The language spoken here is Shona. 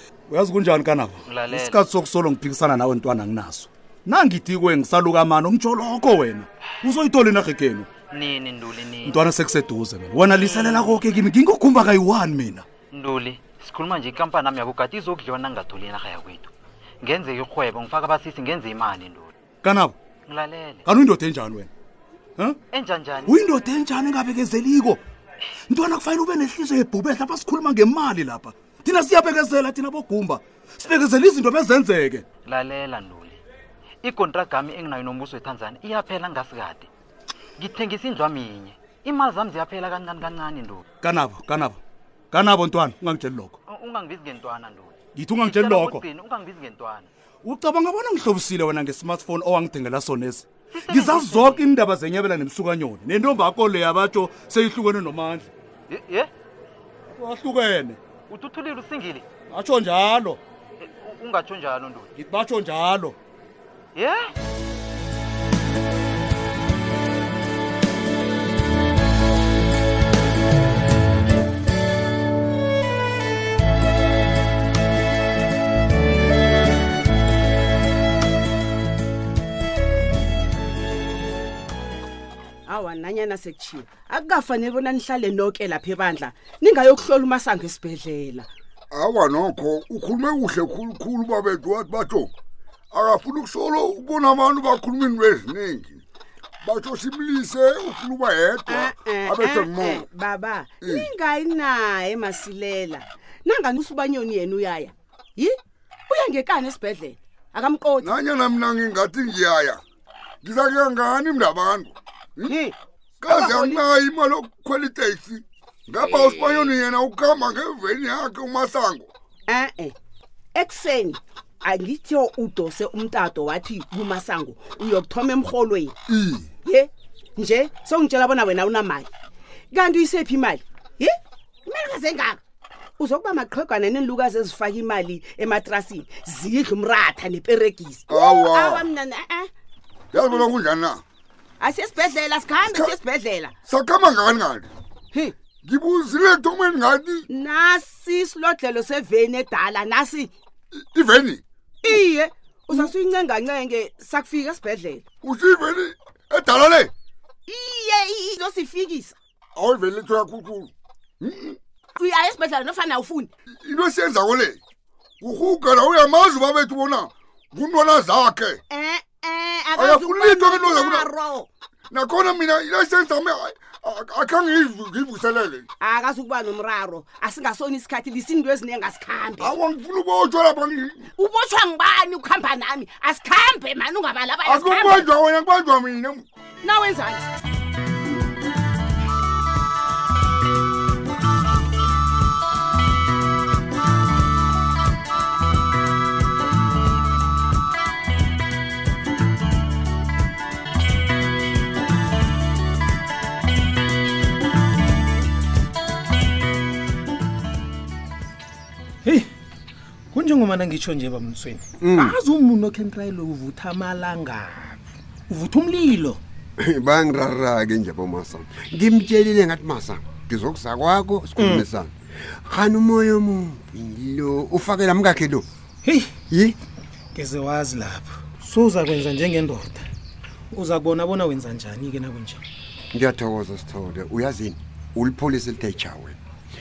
uyazi kunjani kanabo Lalela. isikhathi sokusolo ngiphikisana nawe ntwana nginaso nangidikwe ngisaluka mani umtsho lokho wena uzoyithola inarhekenu nini nduli nini mntwana sekuseduze mina wena lisalela koke kimi ngingogumba kayi-one mina nduli sikhuluma nje ikampani nami yakugade izokudliwa nangingatholi inarha yakwethu ngenze irhwebo ngifake abasisi ngenze imali nduli kanabo ngilalele kani uyindoda enjani wena Huh? enjanjani uyindoda enjani engabekezeliko ntwana kufanele ube nehliziyo yebhubehla lapha sikhuluma ngemali lapha thina siyabekezela thina bogumba sibekezela izinto bezenzeke lalela nduli ikontragami enginayo nombuso wetanzania iyaphela ngasikade ngithengisa indlwa minye imali zami ziyaphela kancani kancani nduli kanabo kanabo kanabo ntwana ungangitsheli lokho U- ungangibizi ngentwana nduli ngithi ungangitsheli Ngicela lokho ukugcina, ungangibizi ngentwana ucabanga bona ngihlobisile wena nge-smartphone owangithengela sonesi ngizazi zonke iindaba zenyabela nemsukanyoni nentombakho leya batsho seyihlukene nomandla ye, ye? ahlukene uthuthulile usingile atsho njalo E, u- ungatsho njalo nduli ngithi batsho njalo ye awa nanyana sekuthiwa akukafanele bona nihlale noke lapha ebandla ningayokuhlola umasango esibhedlela awa nokho ukhulume kuhle khulukhulu babethu wathi batho akafuni ukusolo ubona abantu bakhuluma into eziningi batho simlise ufuna uba yedwa Ah, Eh, abethwe eh, eh, ngumoya baba Mm. ningayi naye masilela nangani usubanyoni yena uyaya yi uyangekani esibhedlela akamkoti nanyana mina ngingathi ngiyaya ngizakuya ngani mna abantu Hi, kaze Abaholi- anginayo imali yokukhwela iteksi ngapha usibanyoni yena ukuhamba ngeveni yakhe umasango eh-eh ekuseni angitho udose umtato wathi kumasango uyokuthoma emrholweni i ye nje songitshela bona wena unamali kanti uyisephi imali ye imali kazengaka uzokuba maqhegwana nenilukazi ezifaka imali ematrasini zidla umratha neperegisi Awa. mna e-e yazi bona kunjani na asiyesibhedlela sikhambe Sikha- siyesibhedlela sakhamba ngani ngani hi ngibuzile ethomeni ngathi nasi silodlelo seveni edala nasi iveni iye uzasuyincengancenge sakufika esibhedlela usiveni edala le iye izosifikisa awuyiveli letho yakhulukhulu uyaya esibhedlela nofana awufuni into esiyenzako le urhuga la uyamazi uba bethu bona nguntwana zakhe e-e Ayafuni into ke nto zakuna- nakhona mina into esiyenzami akhange ngiyivu- ngiyivuselele akazukuba nomraro asingasoni isikhathi lisinto ezinengasikhambe awa ngifuna ubotshwa lapha ngi- ubotshwa ngibani ukuhamba nami asikhambe mani ungabalabala asikubanjwa wena kubanjwa mina nawenzani heyi kunjengomana ngitsho nje bamnisweni azi umuntu okhentrayelo uvutha amalangaphi uvutha umlilo bangirarake nje bomasango ngimtshelile ngathi masango ngizokuza kwakho sikhulumisane khani umoya omumbi lo ufakela mkakhe lo heyi yi ngeze wazi lapho souza kwenza njengendoda uza kubona bona wenza njani-ke nakunje ngiyathokoza sithole uyazini ulipholisa elithe jawe